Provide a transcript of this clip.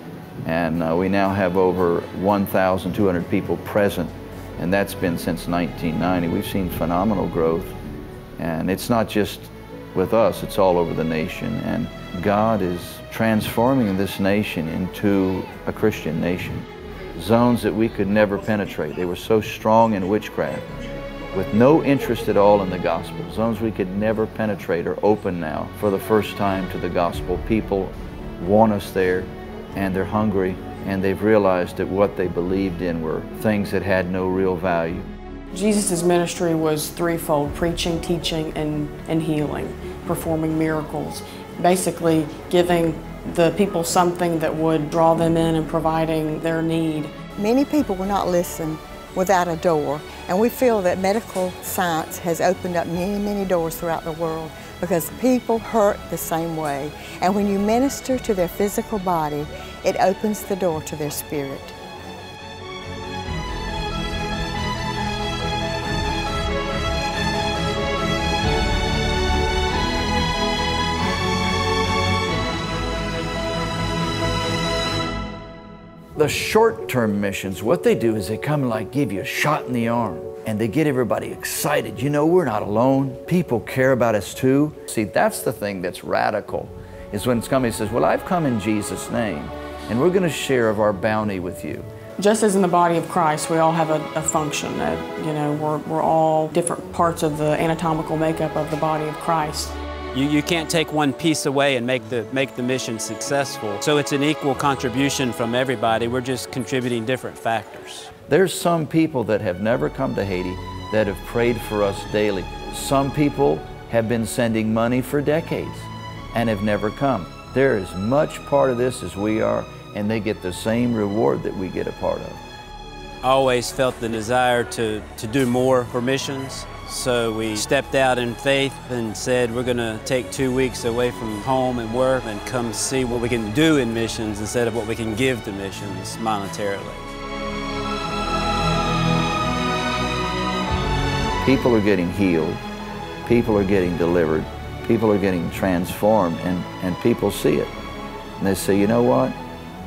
And uh, we now have over 1,200 people present, and that's been since 1990. We've seen phenomenal growth, and it's not just with us, it's all over the nation. And God is transforming this nation into a Christian nation. Zones that we could never penetrate. They were so strong in witchcraft with no interest at all in the gospel. Zones we could never penetrate are open now for the first time to the gospel. People want us there and they're hungry and they've realized that what they believed in were things that had no real value. Jesus' ministry was threefold preaching, teaching, and, and healing, performing miracles, basically giving the people something that would draw them in and providing their need. Many people will not listen without a door, and we feel that medical science has opened up many, many doors throughout the world because people hurt the same way. And when you minister to their physical body, it opens the door to their spirit. The short-term missions, what they do is they come and like give you a shot in the arm and they get everybody excited. You know, we're not alone. People care about us too. See, that's the thing that's radical, is when somebody says, well, I've come in Jesus' name and we're gonna share of our bounty with you. Just as in the body of Christ, we all have a, a function. That, you know, we're, we're all different parts of the anatomical makeup of the body of Christ. You, you can't take one piece away and make the, make the mission successful. So it's an equal contribution from everybody. We're just contributing different factors. There's some people that have never come to Haiti that have prayed for us daily. Some people have been sending money for decades and have never come. They're as much part of this as we are, and they get the same reward that we get a part of. I always felt the desire to, to do more for missions. So we stepped out in faith and said we're going to take two weeks away from home and work and come see what we can do in missions instead of what we can give to missions monetarily. People are getting healed. People are getting delivered. People are getting transformed and, and people see it. And they say, you know what?